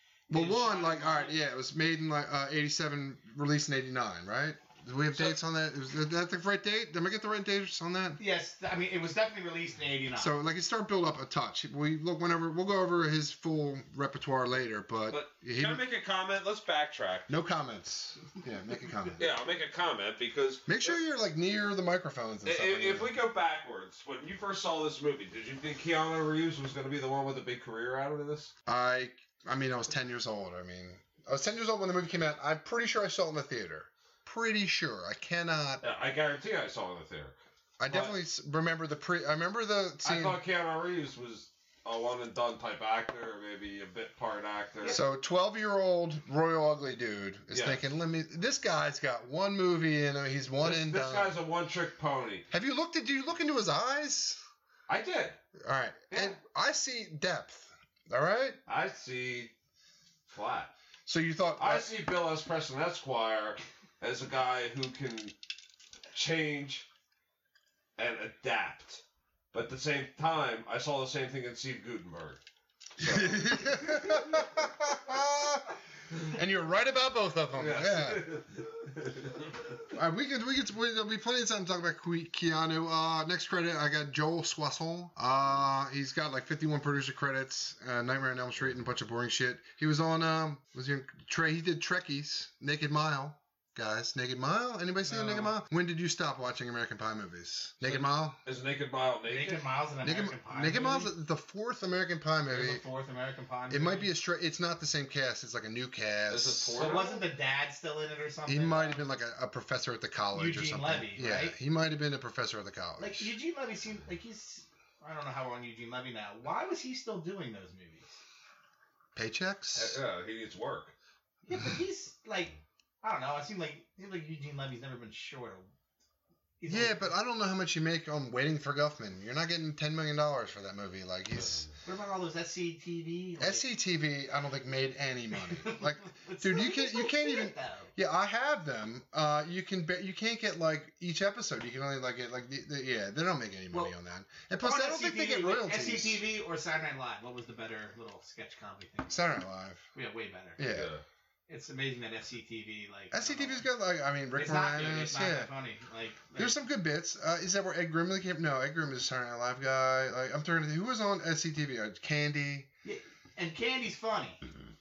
Well, is one Sean- like all right. Yeah, it was made in like uh, '87, released in '89, right? Do we have So- dates on that? Is that the right date? Did I get the right dates on that? Yes, I mean it was definitely released in '89. So like it started build up a touch. We look whenever we'll go over his full repertoire later, but, But he, Can I make a comment? Let's backtrack. no comments. Yeah, make a comment. Yeah, I'll make a comment because. Make sure you're like near the microphones and I- stuff. i- like If that. we go backwards, when you first saw this movie, did you think Keanu Reeves was going to be the one with a big career out of this? I I mean I was ten years old. I mean I was ten years old when the movie came out. I'm pretty sure I saw it in the theater. Pretty sure. I cannot. Yeah, Uh, I guarantee I saw it in the theater. I definitely s remember the pre. I remember the I scene. thought Keanu Reeves was a one and done type actor, or maybe a bit part actor. So twelve year old royal ugly dude is Yeah. thinking, "Let me. This guy's got one movie in him. He's one this, and this done." guy's a one trick pony. Have you looked at? Do you look into his eyes? I did. All right, and Yeah. I see depth. All right. I see flat. So you thought I see Bill S. Preston Esquire as a guy who can change and adapt. But at the same time, I saw the same thing in Steve Gutenberg. and you're right about both of them. Yeah. All right, we could we could we, there'll be plenty of time to talk about Ke- Keanu. Uh, next credit I got Joel Soisson. Uh, he's got like 51 producer credits, uh, Nightmare on Elm Street, and a bunch of boring shit. He was on um was he on Trey? He did Trekkies, Naked Mile. guys. Naked Mile. Anybody seen No. Naked Mile? When did you stop watching American Pie movies? Naked Mile. Is Naked Mile naked? Naked Miles and American Naked, Pie. Naked movie? Mile's the fourth American Pie There's movie. a fourth American Pie. It might be movie. a straight. It's not the same cast. It's like a new cast. Is it So wasn't the dad still in it or something? He might have been like a, a professor at the college or Eugene something. Levy, yeah, right? he might have been a professor at the college. Like Eugene Levy seems like he's. I don't know how long Eugene Levy now. Why was he still doing those movies? Paychecks. Uh, Yeah, he needs work. Yeah, but he's like I don't know. It seemed like it seemed like Eugene Levy's never been short. of- He's Yeah, like- but I don't know how much you make on Waiting for Guffman. You're not getting ten million dollars for that movie. Like he's what about all those SCTV? Like, SCTV. I don't think made any money. Like dude, you can't- you can't even- yeah, I have them. Uh, you can bet you can't get like each episode. You can only like get like the, the, yeah. They don't make any money Well, on that. And plus, I don't think they get royalties. SCTV or Saturday Night Live. What was the better little sketch comedy thing? Saturday Night Live. Yeah, way better. Yeah. It's amazing that FCTV like I don't SCTV's know. got like I mean Rick it's not, good, Moranis. it's not yeah. that funny. Like There's some good bits. Uh, is that where Ed Grimley came? No, Ed Grimley's a Saturday Night Live guy. Like I'm trying to think, who was on SCTV? Uh, Candy. and Candy's funny.